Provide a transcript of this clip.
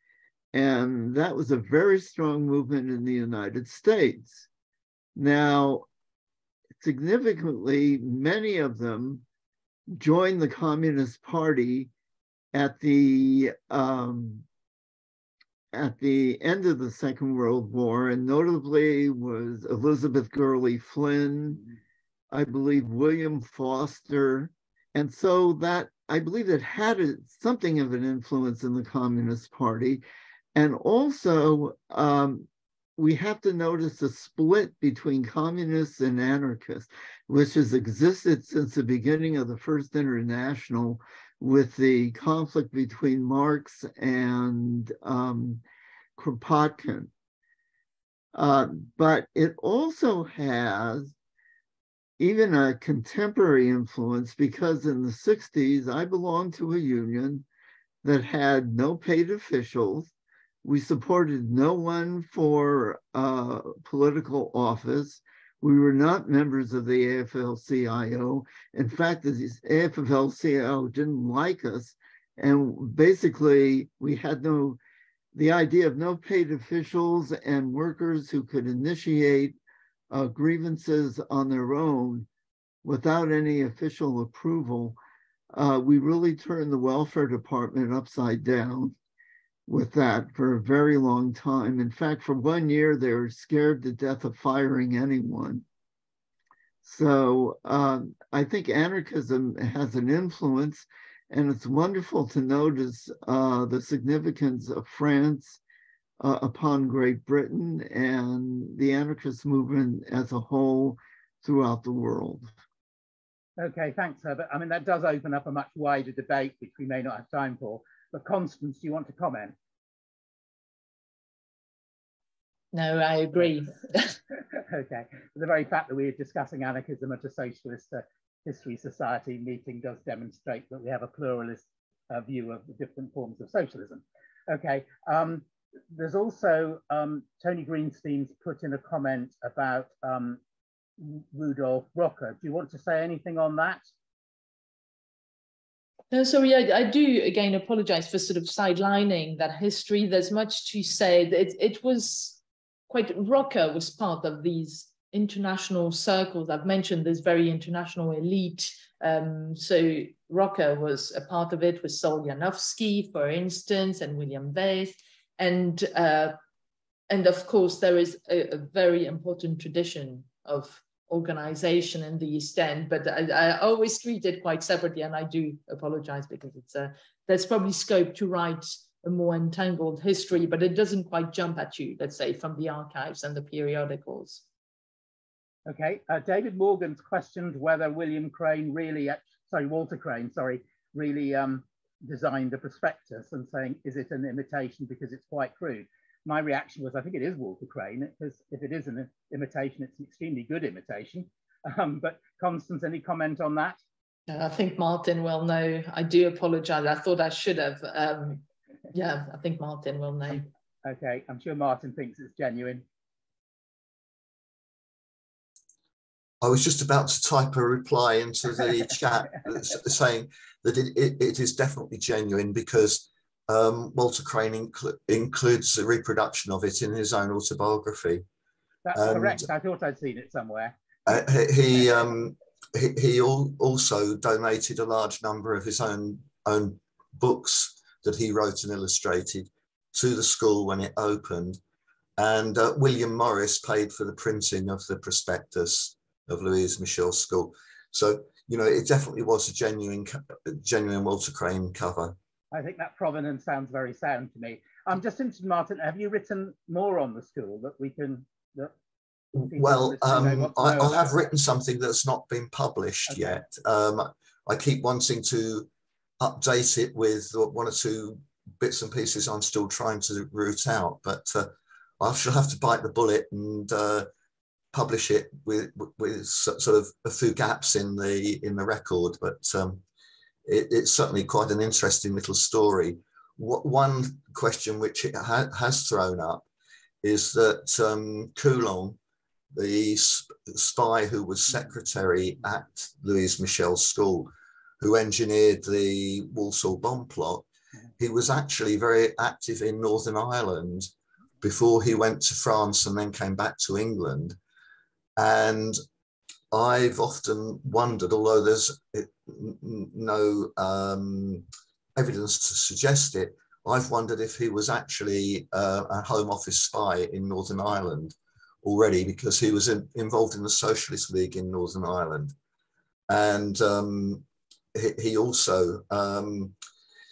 And that was a very strong movement in the United States. Now, significantly, many of them joined the Communist Party at the um, at the end of the Second World War, and notably was Elizabeth Gurley Flynn, I believe William Foster, and so that I believe it had a, something of an influence in the Communist Party, and also um, we have to notice a split between communists and anarchists, which has existed since the beginning of the First International with the conflict between Marx and um, Kropotkin. Uh, but it also has even a contemporary influence because in the 60s, I belonged to a union that had no paid officials we supported no one for uh, political office. We were not members of the AFL-CIO. In fact, the AFL-CIO didn't like us. And basically, we had no, the idea of no paid officials and workers who could initiate uh, grievances on their own without any official approval. Uh, we really turned the welfare department upside down with that for a very long time. In fact, for one year, they were scared to death of firing anyone. So um, I think anarchism has an influence, and it's wonderful to notice uh, the significance of France uh, upon Great Britain and the anarchist movement as a whole throughout the world. Okay, thanks, Herbert. I mean, that does open up a much wider debate, which we may not have time for. But Constance, do you want to comment? No, I agree. okay. The very fact that we're discussing anarchism at a socialist uh, history society meeting does demonstrate that we have a pluralist uh, view of the different forms of socialism. Okay. Um, there's also um, Tony Greenstein's put in a comment about um, Rudolf Rocker. Do you want to say anything on that? No, sorry, I, I do again apologize for sort of sidelining that history. There's much to say. It, it was quite, Rocker was part of these international circles. I've mentioned this very international elite. Um, so Rocker was a part of it with Sol Janowski, for instance, and William Wess. And, uh, and of course, there is a, a very important tradition of organization in the East End, but I, I, always treat it quite separately, and I do apologize because it's a, there's probably scope to write a more entangled history, but it doesn't quite jump at you, let's say, from the archives and the periodicals. Okay, uh, David Morgan's questioned whether William Crane really, sorry, Walter Crane, sorry, really um, designed the prospectus and saying, is it an imitation because it's quite crude? My reaction was, I think it is Walter Crane, because if it is an imitation, it's an extremely good imitation. Um, but Constance, any comment on that? I think Martyn will know. I do apologize. I thought I should have. Um, yeah, I think Martyn will know. Okay, I'm sure Martyn thinks it's genuine. I was just about to type a reply into the chat saying that it, it, it is definitely genuine because um, Walter Crane includes a reproduction of it in his own autobiography. That's and, correct. I thought I'd seen it somewhere. Uh, he um, he, he also donated a large number of his own own books that he wrote and illustrated to the school when it opened, and uh, William Morris paid for the printing of the prospectus of Louise Michel's school. So you know, it definitely was a genuine genuine Walter Crane cover. I think that provenance sounds very sound to me. I'm just interested, Martyn, have you written more on the school that we can, that well, um, I, I, have written something that's not been published okay. yet. Um, I keep wanting to update it with one or two bits and pieces I'm still trying to root out, but uh, I shall have to bite the bullet and uh, publish it with with sort of a few gaps in the in the record. But um, it, it's certainly quite an interesting little story. What, one question which it ha has thrown up is that um, Coulon, the spy who was secretary at Louise Michel's school, who engineered the Walsall bomb plot, he was actually very active in Northern Ireland before he went to France and then came back to England. And I've often wondered, although there's no um, evidence to suggest it, I've wondered if he was actually uh, a Home Office spy in Northern Ireland already because he was in, involved in the Socialist League in Northern Ireland. And um, he, he, also, um,